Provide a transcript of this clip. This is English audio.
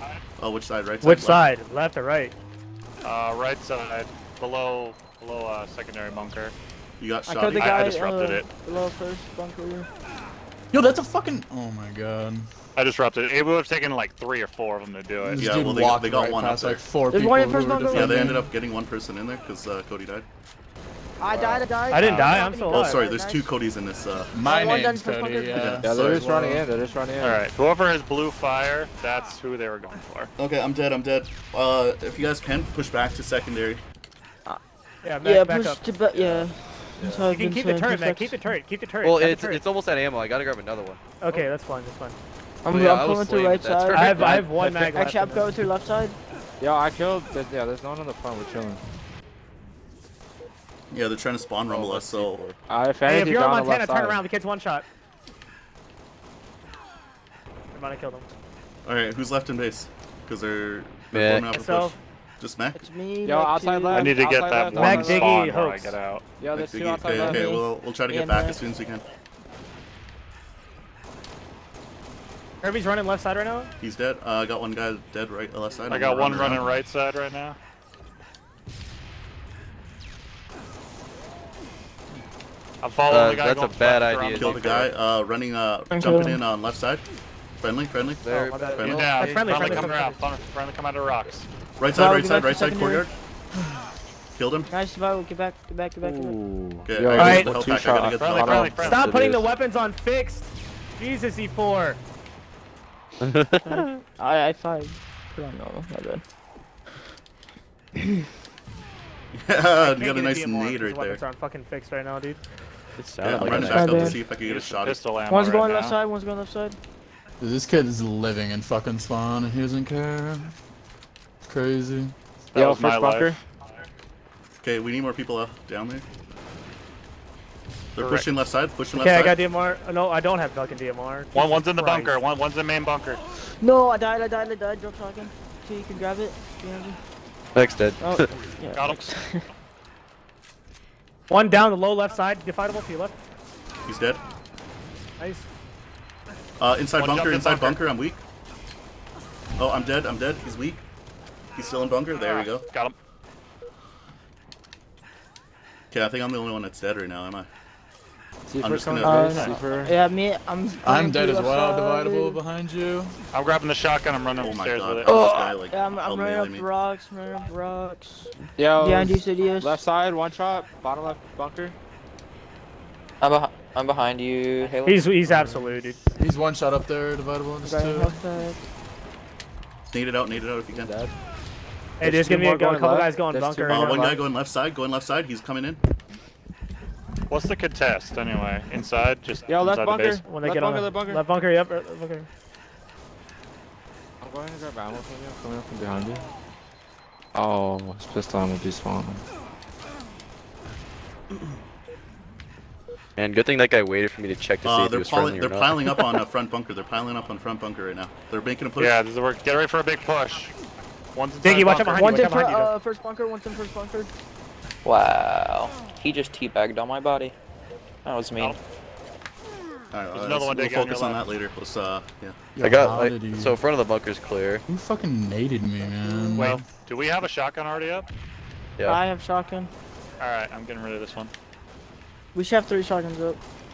Oh, which side? Right side? Which left? side? Left or right? Uh, right side, below, below uh, secondary bunker. You got shot. killed the I- I disrupted uh, it. below first bunker. Yo, that's a fucking. Oh my god. I disrupted it. It would have taken like three or four of them to do it. This Yeah, well, they got- they got right one up there. Like four There's people one in first bunker. Yeah, they ended up getting one person in there because uh, Cody died. I died, I died. I didn't die, I'm Balcony still Oh, sorry, there's two Codys in this. Uh, My Oh, one name's Cody. Yeah. Yeah, they're Sorry, just running in. They're just running in. All right, whoever has blue fire, that's who they were going for. okay, I'm dead. I'm dead. Uh, if you guys can push back to secondary. Yeah, back, Yeah, back push up. to ba- yeah. That's You can keep the turret, man. Keep the turret. Keep the turret. Well, Keep the it's turret. it's almost at ammo. I gotta grab another one. Okay, that's fine. That's fine. I'm, But yeah, I'm I coming to right side. I have I have one mag left. Actually, I'm going to left side. Yeah, I killed. There's, yeah, there's no one on the front. We're chilling. Yeah, they're trying to spawn rumble Oh, us. So Uh, if Hey, if you you're on the Montana, left turn side. around. The kid's one shot. I'm might have killed him. all right, who's left in base? Because they're, Mech. they're forming up a push. Just Mech. It's me. Yo, outside two. left. I need to get that left, one Mac Diggy spawn left. where I get out. Yeah, Mech there's two outside Okay, left. okay, we'll we'll try to get Yeah, back Mech. as soon as we can. Kirby's running left side right now. He's dead. Uh, I got one guy dead right uh, left side. I got one running around. right side right now. I'm following Uh, the guy that's going a bad left idea. Kill the guy. Uh, running. Uh, I'm jumping killing in on left side. Friendly, friendly. There. Oh, my. Friendly. You're down. Friendly, friendly, friendly, coming friendly. around. Friendly, friendly come out of rocks. Right side, right side, right side, courtyard. Killed him. Nice survival. Get back, get back, get back, get back. Ooh. Okay, Yo, I gotta get the two pack, I gotta get the Friendly, health friendly, friendly. Stop putting the weapons on fixed. Jesus, E E4. I I five. Put on normal. My bad. Yeah, you got a nice DMR nade because right the weapons aren't fucking fixed right now, dude. It Yeah, sounded I'm like running an back up to see if I can get a shot. Pistol ammo One's right going now. left side. One's going left side. Dude, this kid is living in fucking spawn and he doesn't care. It's crazy. That Yo, was my first bunker. life. Okay, we need more people uh, down there. They're Correct. pushing left side, pushing Okay, left side. Okay, I got side. DMR. Oh, no, I don't have fucking DMR. One, one's in the Christ. bunker. One, one's in the main bunker. No, I died. I died. I died. Drop shotgun. So you can grab it. behind you. Next dead. Oh, yeah. Got him. thanks. One down the low left side. Dividable to your left. He's dead. Nice. Uh, inside One bunker, in inside bunker. bunker. I'm weak. Oh, I'm dead. I'm dead. He's weak. He's still in bunker. There we go. Got him. Okay, I think I'm the only one that's dead right now, am I? See I'm just coming gonna- Uh, See for. Yeah, me. I'm. I'm dead as well. side. Dividable behind you. I'm grabbing the shotgun. I'm running Oh my upstairs god. with This it. guy, like, Yeah, I'm, I'm running up me. rocks. I'm running up rocks. Yo, Behind you, Sidious. left side, one shot. Bottom left bunker. I'm, behi- I'm behind you, Halo. He's he's absolute, dude. He's one shot up there. Dividable just Got two. health pack. Nade it out, nade it out if you can. Dead. Hey, There's there's two gonna be a, go- a going couple left. guys going There's bunker. Uh, more now. one left. guy going left side, going left side. He's coming in. What's the contest anyway? Inside? Just Yo, left inside bunker. the base? When they left get bunker, on left bunker. left bunker, yep, left bunker. I'm going to grab ammo from you. Coming up from behind you. Oh, his pistol ammo despawned. And good thing that guy waited for me to check to see Uh, if he they're was piling, friendly they're not. piling up on a front bunker. They're piling up on front bunker right now. They're making a push. Yeah, this is, we're, get ready for a big push. One's inside Diggy, watch out bunker. behind One's in watch out fir- behind you. uh, first bunker, one's in first bunker. Wow. He just teabagged on my body. That was mean. Oh. Alright, There's another one we'll digging on focus on that later. Let's, uh, yeah. Yo, I got how like, did he- so front of the bunker's clear. Who fucking naded me, man? Wait, do we have a shotgun already up? Yeah. I have shotgun. Alright, I'm getting rid of this one. We should have three shotguns up.